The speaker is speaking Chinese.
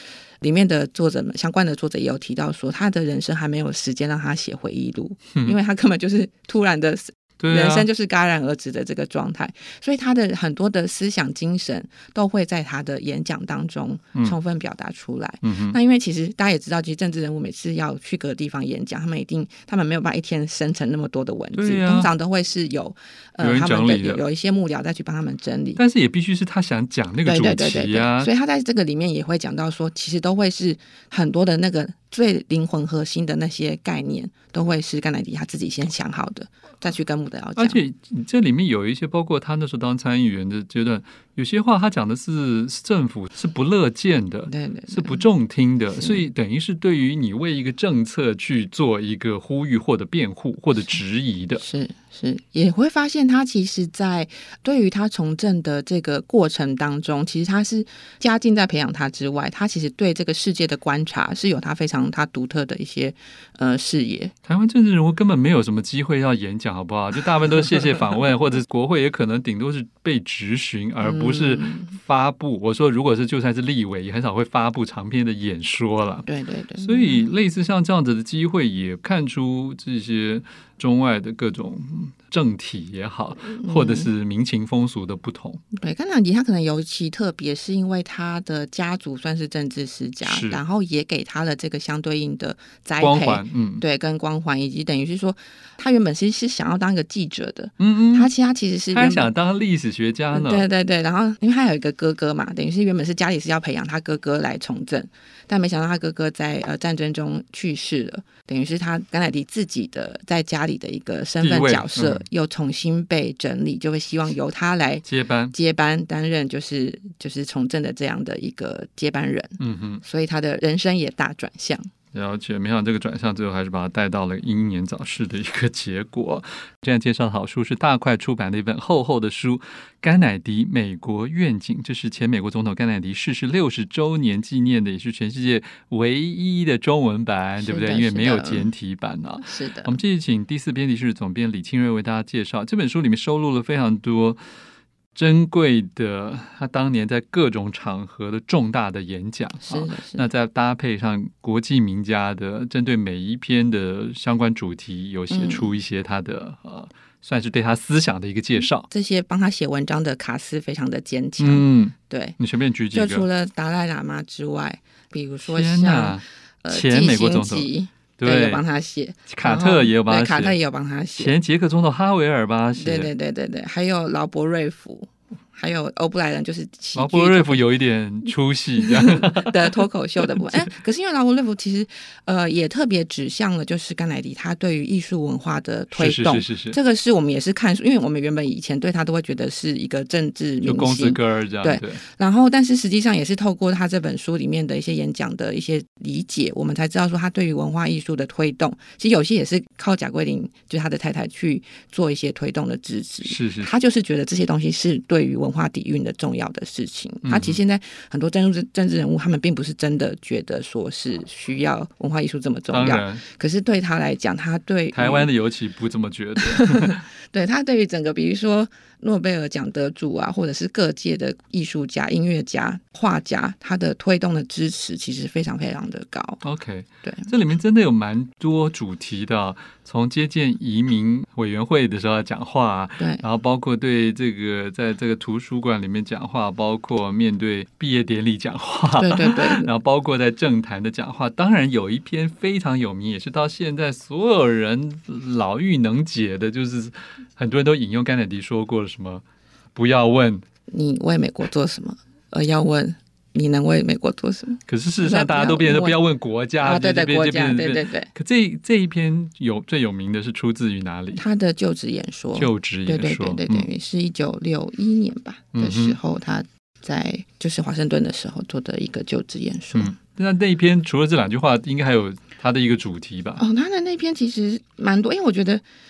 里面的作者们相关的作者也有提到说，他的人生还没有时间让他写回忆录，因为他根本就是突然的对啊人生就是戛然而止的这个状态，所以他的很多的思想精神都会在他的演讲当中嗯充分表达出来。嗯哼，那因为其实大家也知道，其实政治人物每次要去各个地方演讲，他们一定他们没有办法一天生成那么多的文字，对啊通常都会是有有呃人他们整的理的有一些幕僚再去帮他们整理。但是也必须是他想讲那个对主对对对题对，啊，所以他在这个里面也会讲到说，其实都会是很多的那个最灵魂核心的那些概念，都会是甘乃迪他自己先想好的，再去跟幕僚讲。而且这里面有一些，包括他那时候当参议员的阶段，有些话他讲的是是政府是不乐见的，对对对是不中听的，是所以等于是对于你为一个政策去做一个呼吁或者辩护或者质疑的。是是，也会发现他其实在，对于他从政的这个过程当中，其实他是家境在培养他之外，他其实对这个世界的观察是有他非常他独特的一些呃视野。台湾政治人物根本没有什么机会要演讲，好不好？就大部分都是谢谢访问， 或者国会也可能顶多是被质询，而不是嗯发布。我说，如果是就算是立委，也很少会发布长篇的演说了。对对对，所以类似像这样子的机会，也看出这些中外的各种嗯政体也好，或者是民情风俗的不同。对甘乃迪他可能尤其特别，是因为他的家族算是政治世家是，然后也给他了这个相对应的栽光培。环，嗯对，跟光环，以及等于是说，他原本是是想要当一个记者的，嗯嗯，他其实他其实是他还原本想当历史学家呢。对对对，然后因为他有一个哥哥嘛，等于是原本是家里是要培养他哥哥来从政，但没想到他哥哥在呃战争中去世了，等于是他甘乃迪自己的在家里的一个身地份位角色、嗯又重新被整理，就会希望由他来接班，接班担任就是就是从政的这样的一个接班人，嗯哼，所以他的人生也大转向。了解。没想到这个转向最后还是把他带到了英年早逝的一个结果。这样介绍的好书是大块出版的一本厚厚的书《甘乃迪美国愿景》，这是前美国总统甘乃迪逝世六十周年纪念的，也是全世界唯一的中文版，对不对？是因的为没有是的简体版啊。是的我，们继续请第四编辑室总编李清瑞为大家介绍这本书里面收录了非常多珍贵的他当年在各种场合的重大的演讲是啊。的，是那的，再搭配上国际名家的，针对每一篇的相关主题，有写出一些他的、嗯呃，算是对他思想的一个介绍。这些帮他写文章的卡斯非常的坚强，嗯，对。你随便举几就除个。了达赖喇嘛之外，比如说天像哪，呃前纪美国星总统级对，对有，帮他写，卡然特后也有把对他卡特写，也有帮他写，前捷克总统哈维尔吧写，对对对对对，还有劳勃瑞福，还有欧布莱恩，就是喜劳勃剧瑞夫有一点出戏，这样的脱口秀的部 分。哎，可是因为劳勃瑞福其实呃也特别指向了就是甘乃迪他对于艺术文化的 推是动，是是是是，这个是我们也是看书，因为我们原本以前对他都会觉得是一个政治就明公子星，哥儿这样对对，然后，但是实际上也是透过他这本书里面的一些演讲的一些理解，我们才知道说他对于文化艺术的推动，其实有些也是靠贾桂林，就是他的太太去做一些推动的支持。是是是他就是觉得这些东西是对于文化底蕴的重要的事情。他其实现在很多政治政治人物，他们并不是真的觉得说是需要文化艺术这么重当要，嗯然，可是对他来讲，他对于台湾的尤其不这么觉得。对他对于整个，比如说诺贝尔奖得主啊，或者是各界的艺术家、音乐家、画家，他的推动的支持其实非常非常的高。 OK，对，这里面真的有蛮多主题的啊，从接见移民委员会的时候讲话啊、 对然后包括对这个在这个图书馆里面讲话，包括面对毕业典礼讲话，对对对然后包括在政坛的讲话。当然有一篇非常有名，也是到现在所有人老妪能解的，就是很多人都引用甘乃迪说过了什么。不要问呃你为美国做什么？而要问你能为美国做什么？可是事实上，大家都变成那不要问国家，啊，对就对，国就变家，成对对。对，可这这一篇有最有名的是出自于哪里？他的就职演说，就职哦对演对说，对对嗯对，于是一九六一年吧嗯的哼时候，他在就是华盛顿的时候做的一个就职演说。嗯，那那一篇除了这两句话，应该还有它的一个主题吧？哦，他的那篇其实蛮多，因为我觉得